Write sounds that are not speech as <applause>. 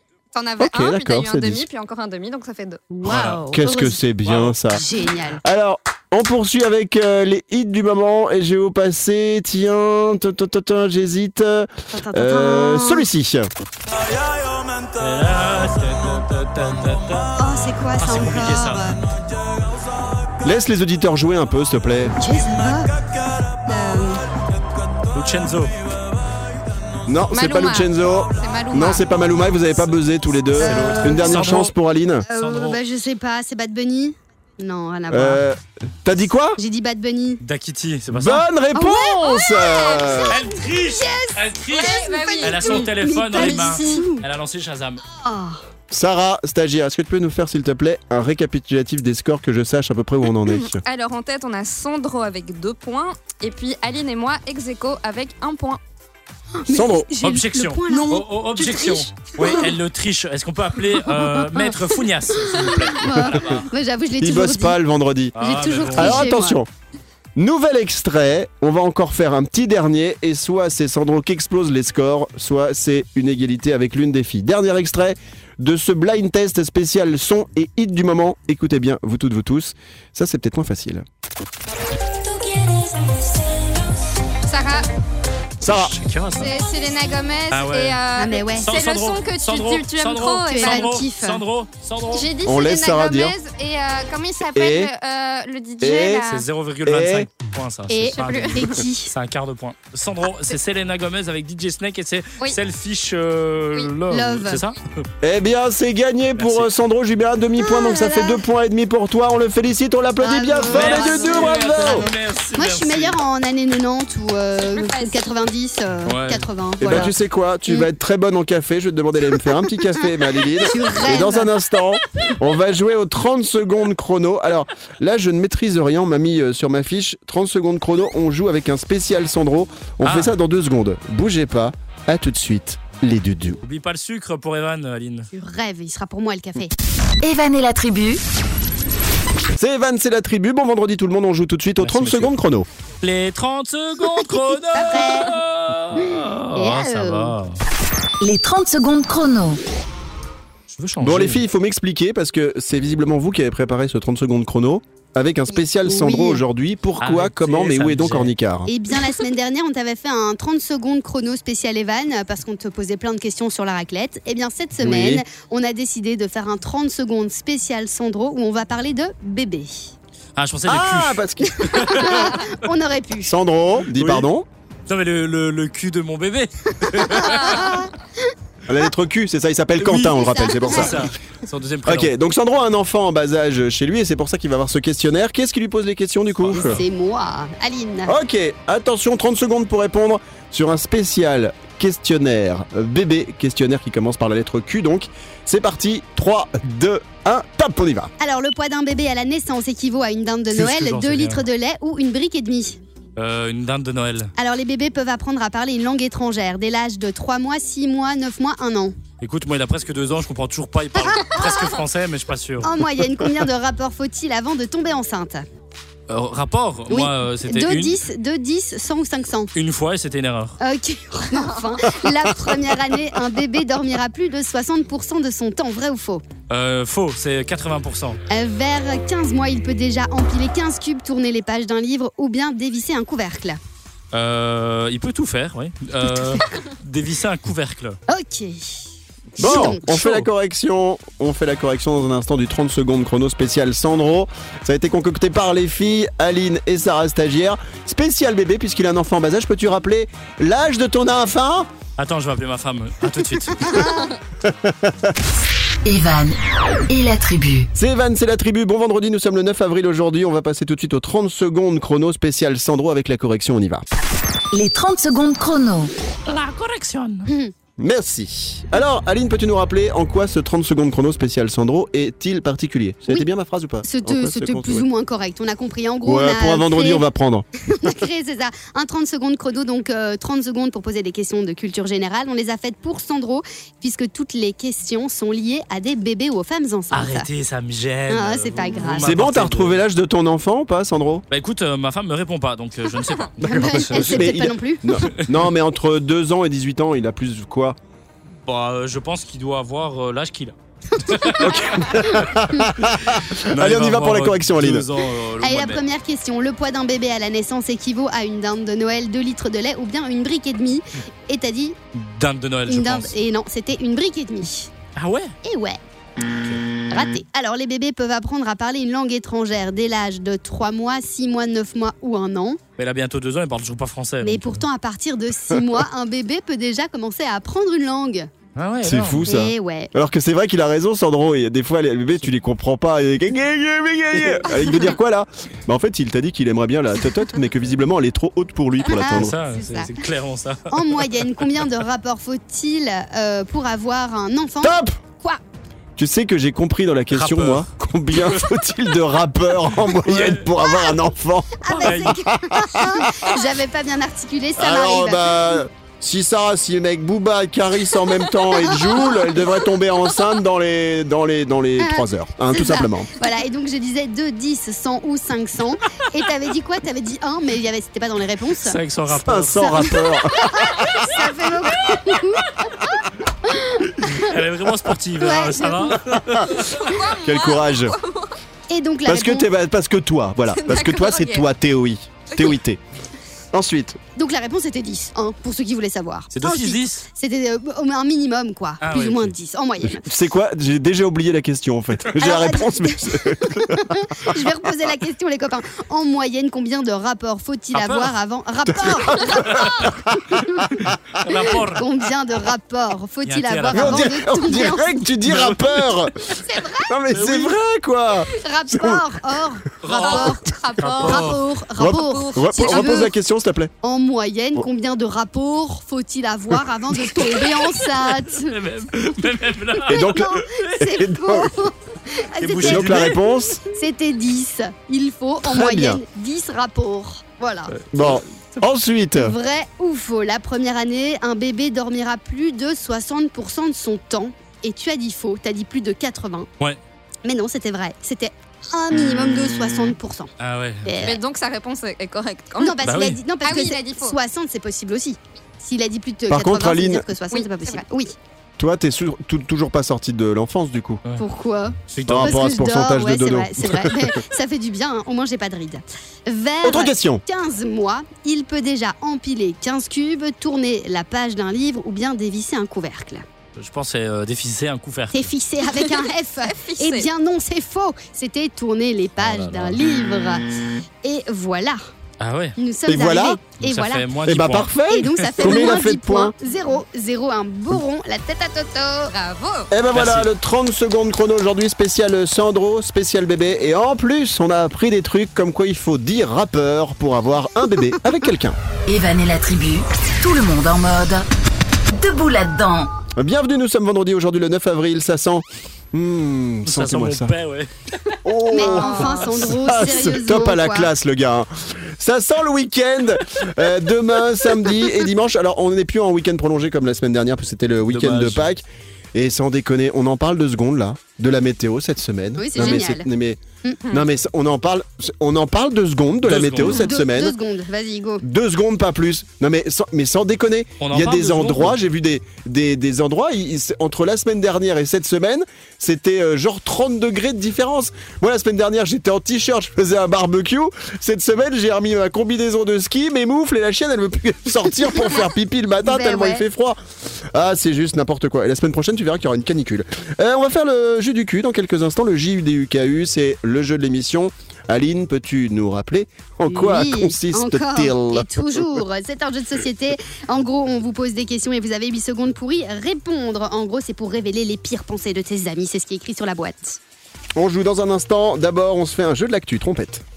T'en avais Ok, un, puis t'as d'accord, eu un c'est demi, dit. puis encore un demi, donc ça fait deux. Voilà. Waouh. Qu'est-ce que Heureuse- c'est bien Bravo. ça Génial. Alors, on poursuit avec euh, les hits du moment et je vais vous passer, tiens, tin, tin, tin, tin, j'hésite. euh, Tintin, euh, tintin. Celui-ci. Ah, Oh, c'est quoi ça c'est encore compliqué ça. Laisse les auditeurs jouer un peu, s'il te plaît. Ok, ça va. Euh, Lucenzo. Non, c'est pas Maluma. Lucenzo. C'est Maluma. Non, c'est pas Maluma, et vous avez pas buzzé tous les deux. l'autre. Une dernière Sandro. chance pour Aline. euh, Sandro. bah, je sais pas, c'est Bad Bunny. Non, rien à voir. Euh, T'as dit quoi J'ai dit Bad Bunny. Dakiti, c'est pas ça Bonne réponse Euh, Elle triche Elle triche bah oui. Elle a son téléphone dans les mains. Ici. Elle a lancé Shazam. Oh. Sarah, stagiaire, est-ce que tu peux nous faire, s'il te plaît, un récapitulatif des scores que je sache à peu près où on en est Alors en tête, on a Sandro avec deux points. Et puis Aline et moi, ex aequo avec un point. Sandro, J'ai le- Objection. le point, là. Oh, oh, objection. Oui, elle le triche. Est-ce qu'on peut appeler <laughs> euh, Maître Fougnasse s'il vous plaît Moi, j'avoue, je l'ai il toujours dit. bosse pas le vendredi. Ah, mais bon. toujours triché. Alors Obligé, attention Nouvel extrait, on va encore faire un petit dernier, et soit c'est Sandro qui explose les scores, soit c'est une égalité avec l'une des filles. Dernier extrait de ce blind test spécial son et hit du moment. Écoutez bien, vous toutes, vous tous. Ça, c'est peut-être moins facile. Sarah, Sarah, Chacun a ça. c'est Selena Gomez. Ah ouais. et, euh, mais ouais. C'est le Sandro, son que tu, Sandro, tu- tu aimes Sandro, trop. et Tu bah, aimes. Sandro, kiff. Sandro, Sandro. J'ai dit On Selena laisse Sarah Gomez dire. et euh, comment il Et- s'appelle euh, le DJ Et- là C'est 0,25 points, ça. Et- C'est pas Je sais un- Et qui c'est un quart de point. Sandro, c'est Selena Gomez avec DJ Snake et c'est Oui. Selfish euh, Oui. Love. Love. C'est ça eh bien, c'est gagné pour Merci. euh, Sandro. J'ai bien un demi-point, donc Ah ça fait deux points et demi pour toi. On le félicite, on l'applaudit Bravo. bien fort, Merci. les deux, bravo Merci, Moi, je suis merci. meilleure en années 90 ou euh, plus facile. 90, euh, Ouais. 80. Et voilà. ben tu sais quoi, tu Mm. vas être très bonne en café, je vais te demander d'aller me faire un petit café, <laughs> ma Liline. Tu Et rêves. dans un instant, on va jouer aux 30 secondes chrono. Alors là, je ne maîtrise rien, on m'a mis euh, sur ma fiche 30 secondes chrono, on joue avec un spécial Sandro. On Ah. fait ça dans deux secondes. Bougez pas, à tout de suite, les dudus. Oublie pas le sucre pour Evan, Aline. Tu rêves, il sera pour moi le café. Evan et la tribu. C'est Evan, c'est la tribu. Bon vendredi tout le monde, on joue tout de suite aux Merci, 30 monsieur. secondes chrono. Les 30 <laughs> secondes chrono Ah, ça euh, va. Les 30 secondes chrono. Je veux changer. Bon les filles, il faut m'expliquer parce que c'est visiblement vous qui avez préparé ce 30 secondes chrono avec un spécial Oui. Sandro aujourd'hui. Pourquoi, Arrêtez, comment, mais ça où me est donc gêne. Ornicard Eh bien, la semaine dernière, on t'avait fait un 30 secondes chrono spécial Evan euh, parce qu'on te posait plein de questions sur la raclette. Eh bien, cette semaine, Oui. on a décidé de faire un 30 secondes spécial Sandro où on va parler de bébé. Ah, je pensais le Ah cul. parce que On <laughs> aurait pu. Sandro, dis Oui. pardon. Non, mais le, le- le cul de mon bébé. La lettre Q, c'est ça, il s'appelle Oui, Quentin, on le c'est ça. rappelle, c'est pour <laughs> ça. C'est ça. Son deuxième prénom. Ok, donc Sandro a un enfant en bas âge chez lui et c'est pour ça qu'il va avoir ce questionnaire. Qu'est-ce qui lui pose les questions du coup C'est moi, Aline. Ok, attention, 30 secondes pour répondre sur un spécial questionnaire euh, bébé, questionnaire qui commence par la lettre Q donc. C'est parti, 3, 2, 1, top, on y va. Alors, le poids d'un bébé à la naissance équivaut à une dinde de C'est ce que Noël, j'en 2 sais litres de lait ou une brique et demie. Euh, une dinde de Noël. Alors, les bébés peuvent apprendre à parler une langue étrangère dès l'âge de 3 mois, 6 mois, 9 mois, 1 an. Écoute, moi, il a presque deux ans, je comprends toujours pas. Il <laughs> parle presque français, mais je suis pas sûr. En moyenne, combien de rapports faut-il avant de tomber enceinte Euh, rapport, Oui. moi, euh, c'était 2, une, 10, 2, 10, 100 ou 500 une fois et c'était une erreur. Ok, <laughs> enfin, la première année, un bébé dormira plus de 60% de son temps, vrai ou faux Euh, faux, c'est 80%. Euh, Vers 15 mois, il peut déjà empiler 15 cubes, tourner les pages d'un livre ou bien dévisser un couvercle. Euh, il peut tout faire, oui. <laughs> Euh, dévisser un couvercle. Ok. Dis Bon, donc. on fait chaud. la correction, on fait la correction dans un instant du 30 secondes chrono spécial Sandro. Ça a été concocté par les filles Aline et Sarah stagiaire. Spécial bébé puisqu'il a un enfant en bas âge, peux-tu rappeler l'âge de ton enfant Attends, je vais appeler ma femme. À tout de suite. Evan et la tribu. C'est Evan, c'est la tribu. Bon vendredi, nous sommes le 9 avril aujourd'hui. On va passer tout de suite aux 30 secondes chrono spécial Sandro avec la correction. On y va. Les 30 secondes chrono. Merci. Alors, Aline, peux-tu nous rappeler en quoi ce 30 secondes chrono spécial Sandro est-il particulier C'était Oui. bien ma phrase ou pas En C'était quoi ce c'était compte- plus ou moins correct, on a compris. En gros, Ouais, on a pour un vendredi, créé- on va prendre. <laughs> on a créé, c'est ça, un 30 secondes chrono, donc euh, 30 secondes pour poser des questions de culture générale. On les a faites pour Sandro, puisque toutes les questions sont liées à des bébés ou aux femmes enceintes. Arrêtez, ça me gêne. Ah, c'est pas Vous- vous grave. m'apportez C'est bon, t'as bah, de- retrouvé l'âge de ton enfant ou pas, Sandro Bah écoute, euh, ma femme me répond pas, donc euh, je ne sais <laughs> pas. Elle sait Mais peut-être il- Ah, bah, pas non plus. non. <laughs> non, mais entre 2 ans et 18 ans, il a plus quoi <laughs> Bah, euh, je pense qu'il doit avoir euh, l'âge qu'il a. Non, Allez, il on y va pour la avoir correction, Aline. deux ans, euh, le Allez, mois la de mai. première question. Le poids d'un bébé à la naissance équivaut à une dinde de Noël, 2 litres de lait ou bien une brique et demie. Et t'as dit Dinde de Noël, Hmm. je une dinde. pense. Et non, c'était une brique et demie. Ah ouais Et ouais. Hmm. Raté. Alors, les bébés peuvent apprendre à parler une langue étrangère dès l'âge de 3 mois, 6 mois, 9 mois ou 1 an. Mais elle a bientôt deux ans, elle parle toujours pas français. donc, Mais Eh, euh, <laughs> pourtant, à partir de 6 mois, un bébé peut déjà commencer à apprendre une langue. Ah ouais, C'est énorme. fou ça. Et ouais. Alors que c'est vrai qu'il a raison, Sandro. Et des fois, les bébés, tu les comprends pas. <laughs> Et... Il veut dire quoi là Bah en fait, il t'a dit qu'il aimerait bien la totote, mais que visiblement, elle est trop haute pour lui pour C'est l'attendre. ça, C'est c'est ça. c'est clairement ça. En moyenne, <laughs> combien de rapports faut-il euh, pour avoir un enfant Top Quoi Tu sais que j'ai compris dans la question, Rappeur. moi, combien faut-il de rappeurs en moyenne pour avoir un enfant Ah bah Pareil. c'est Ah que j'avais pas bien articulé, ça Alors, m'arrive. bah. Si ça, si le mec Booba, Caris en même temps et Joule, elle devrait tomber enceinte dans les, dans les, dans les 3 heures, hein, Ah, c'est tout ça. simplement. Voilà, et donc je disais 2, 10, 100 ou 500. Et t'avais dit quoi T'avais dit 1, mais il y avait- c'était pas dans les réponses. C'est avec son rapport. 500 rappeurs. Ça fait beaucoup. Elle est vraiment sportive, Ouais, hein, de Sarah. Quel courage. Et donc la Parce que, réponse, t'es- parce que toi, <laughs> voilà. Parce que toi, D'accord, c'est ok. toi, TOI. TOIT. Ensuite, donc la réponse était 10, hein, pour ceux qui voulaient savoir. C'est 2 Ensuite, 6 10 C'était euh, au moins un minimum, quoi. Ah plus ouais, ou moins ok. 10, en moyenne. c'est quoi J'ai déjà oublié la question en fait. J'ai la Alors, réponse, mais. je vais reposer la question, les copains. En moyenne, combien de rapports faut-il Rapport. avoir avant. Rapport Rapport. <laughs> Combien de rapports Il faut-il y a un T à la avoir fin. Mais on avant dirait, de on tomber en dirait que tu <laughs> dis rappeur Non mais c'est vrai quoi rapport Or, rapport, Oh. rapport, rapport, Oh. rapport. Rep- Si tu Repose veux, la question s'il te plaît. En moyenne, combien de rapports faut-il avoir avant de tomber enceinte Mais même, mais même là. Et <laughs> donc, Ah, Non, c'est donc- faux. Ah, Et et bouché C'était- donc la réponse C'était 10. Il faut en Très bien. Euh. moyenne 10 rapports. Voilà. <laughs> Bon. Ensuite, Vrai ou faux La première année, un bébé dormira plus de 60% de son temps. Et tu as dit faux, tu as dit plus de 80. Ouais. Mais non, c'était vrai. C'était un minimum Mmh. de 60%. Ah ouais. Et- Mais donc sa réponse est est correcte. quand Euh, Non, même. parce, Bah qu'il a oui. dit, non, parce Ah que oui, il c'est- a dit faux. 60, c'est possible aussi. S'il a dit plus de Par 80, contre, ça veut Aline- dire que 60, Oui, c'est pas c'est possible. Oui. toi t'es sur- tou- toujours pas sorti de l'enfance du coup. Pourquoi C'est Par rapport à Parce ce que je dors, pourcentage ouais, de dodo. C'est vrai, c'est vrai. <laughs> Mais ça fait du bien, hein. au moins j'ai pas de rides. Vers Autre question 15 mois, il peut déjà empiler 15 cubes, tourner la page d'un livre ou bien dévisser un couvercle. Je pense que c'est euh, déficit un coup faire. T'es fixé avec un F. Fixé. Eh bien non, c'est faux. C'était tourner les pages Oh là là. d'un livre. Et voilà, Ah ouais. nous sommes Et voilà arrivés. Donc et ça voilà. fait moins Eh 10 bah points. Et parfait donc ça fait Combien il a moins fait 10 de points points. 0, 0, un beau rond, la tête à Toto. Bravo Eh ben voilà, Merci. le 30 secondes chrono aujourd'hui, spécial Sandro, spécial bébé. Et en plus, on a appris des trucs comme quoi il faut dire rappeur pour avoir <laughs> un bébé avec quelqu'un. Evan et la tribu, tout le monde en mode. Debout là-dedans. Bienvenue, nous sommes vendredi aujourd'hui le 9 avril, ça sent... Hmm, Ça sent mon sentez-moi ça. père, ouais. Oh, Mais enfin, Sandro, ça, c'est sérieusement. top à la quoi. classe, le gars. hein. Ça sent le week-end. Euh, demain, samedi et dimanche. Alors, on n'est plus en week-end prolongé comme la semaine dernière, parce que c'était le week-end de Dommage. Pâques. Et sans déconner, on en parle deux secondes là, de la météo cette semaine. Oui, c'est Non, mais génial. Mm, non, mais, non, mais ça- on en parle, on en parle deux secondes de la Deux météo secondes. cette Deux- semaine. Deux secondes, vas-y, go. Deux secondes, pas plus. Non, mais sans, mais sans déconner. On en Il y a parle des deux endroits, secondes. j'ai vu des, des, des endroits, il- il s- entre la semaine dernière et cette semaine, c'était euh, genre 30 degrés de différence. Moi, la semaine dernière, j'étais en t-shirt, je faisais un barbecue. Cette semaine, j'ai remis ma combinaison de ski, mes moufles, et la chienne, elle veut plus <laughs> sortir <laughs> pour faire pipi le matin Ben tellement ouais. il fait froid. Ah, c'est juste n'importe quoi. Et la semaine prochaine, tu verras qu'il y aura une canicule. Euh, on va faire le jeu du cul dans quelques instants. Le JUDUKU, c'est le jeu de l'émission. Aline, peux-tu nous rappeler en quoi Oui, consiste-t-il encore Et toujours, c'est un jeu de société. En gros, on vous pose des questions et vous avez 8 secondes pour y répondre. En gros, c'est pour révéler les pires pensées de tes amis, c'est ce qui est écrit sur la boîte. On joue dans un instant. D'abord, on se fait un jeu de l'actu, trompette.